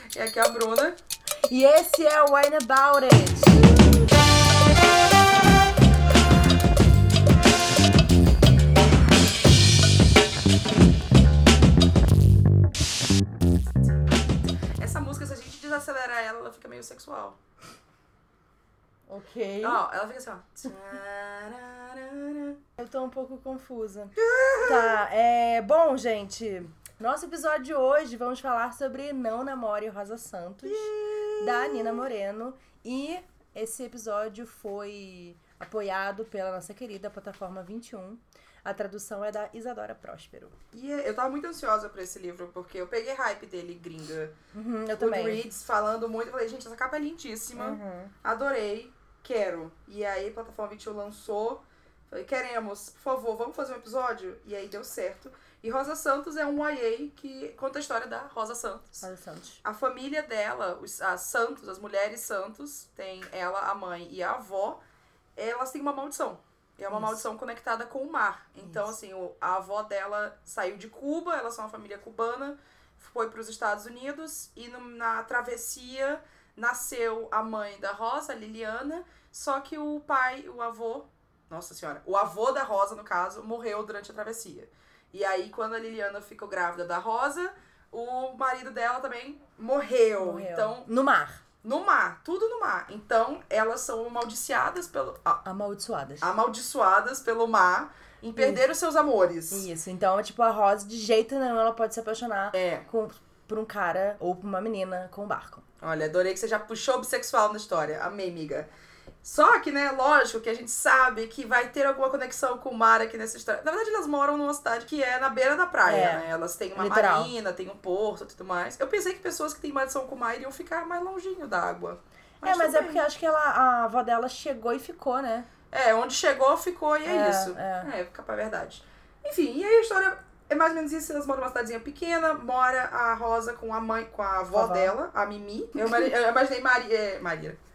E aqui é a Bruna. e esse é o Wine About It. Essa música, se a gente desacelerar ela, ela fica meio sexual. Ok. Ó, ela fica assim, ó. Tchararara. Eu tô um pouco confusa. tá, é. Bom, gente, nosso episódio de hoje vamos falar sobre Não Namore Rosa Santos, da Nina Moreno. E esse episódio foi apoiado pela nossa querida plataforma 21. A tradução é da Isadora Próspero. E eu tava muito ansiosa pra esse livro, porque eu peguei hype dele, gringa. Uhum, eu também. Goodreads falando muito. Eu falei, gente, essa capa é lindíssima. Uhum. Adorei. Quero. E aí a plataforma 21 lançou. Falei, queremos, por favor, vamos fazer um episódio? E aí deu certo. E Rosa Santos é um YA que conta a história da Rosa Santos. Rosa Santos. A família dela, os, as Santos, as mulheres Santos, tem ela, a mãe e a avó, elas têm uma maldição. E é uma Isso. maldição conectada com o mar. Então, Isso. assim, o- a avó dela saiu de Cuba, elas são uma família cubana, foi para os Estados Unidos e no- na travessia nasceu a mãe da Rosa, a Liliana, só que o pai, o avô, nossa senhora, o avô da Rosa, no caso, morreu durante a travessia. E aí, quando a Liliana ficou grávida da Rosa, o marido dela também morreu. Morreu. Então, no mar. no mar, tudo no mar. Então, elas são maldiciadas pelo. ah, Amaldiçoadas. amaldiçoadas pelo mar em perder os seus amores. Isso, então, tipo, a Rosa, de jeito nenhum, ela pode se apaixonar É, com, por um cara ou por uma menina com um barco. olha, adorei que você já puxou o bissexual na história. Amei, miga. Só que, né, lógico que a gente sabe que vai ter alguma conexão com o mar aqui nessa história. Na verdade, elas moram numa cidade que é na beira da praia, É. né? Elas têm uma Litoral. marina, tem um porto e tudo mais. Eu pensei que pessoas que têm maldição com o mar iriam ficar mais longinho da água. é, mas tudo é bem. porque eu acho que ela, a avó dela chegou e ficou, né? É, onde chegou, ficou e é, É, isso. é. É, capa é verdade. Enfim, e aí a história é mais ou menos isso. Elas moram numa cidadezinha pequena, mora a Rosa com a mãe, com a avó Avó. dela, a Mimi. Eu, imagi- eu imaginei Maria. é, Maria.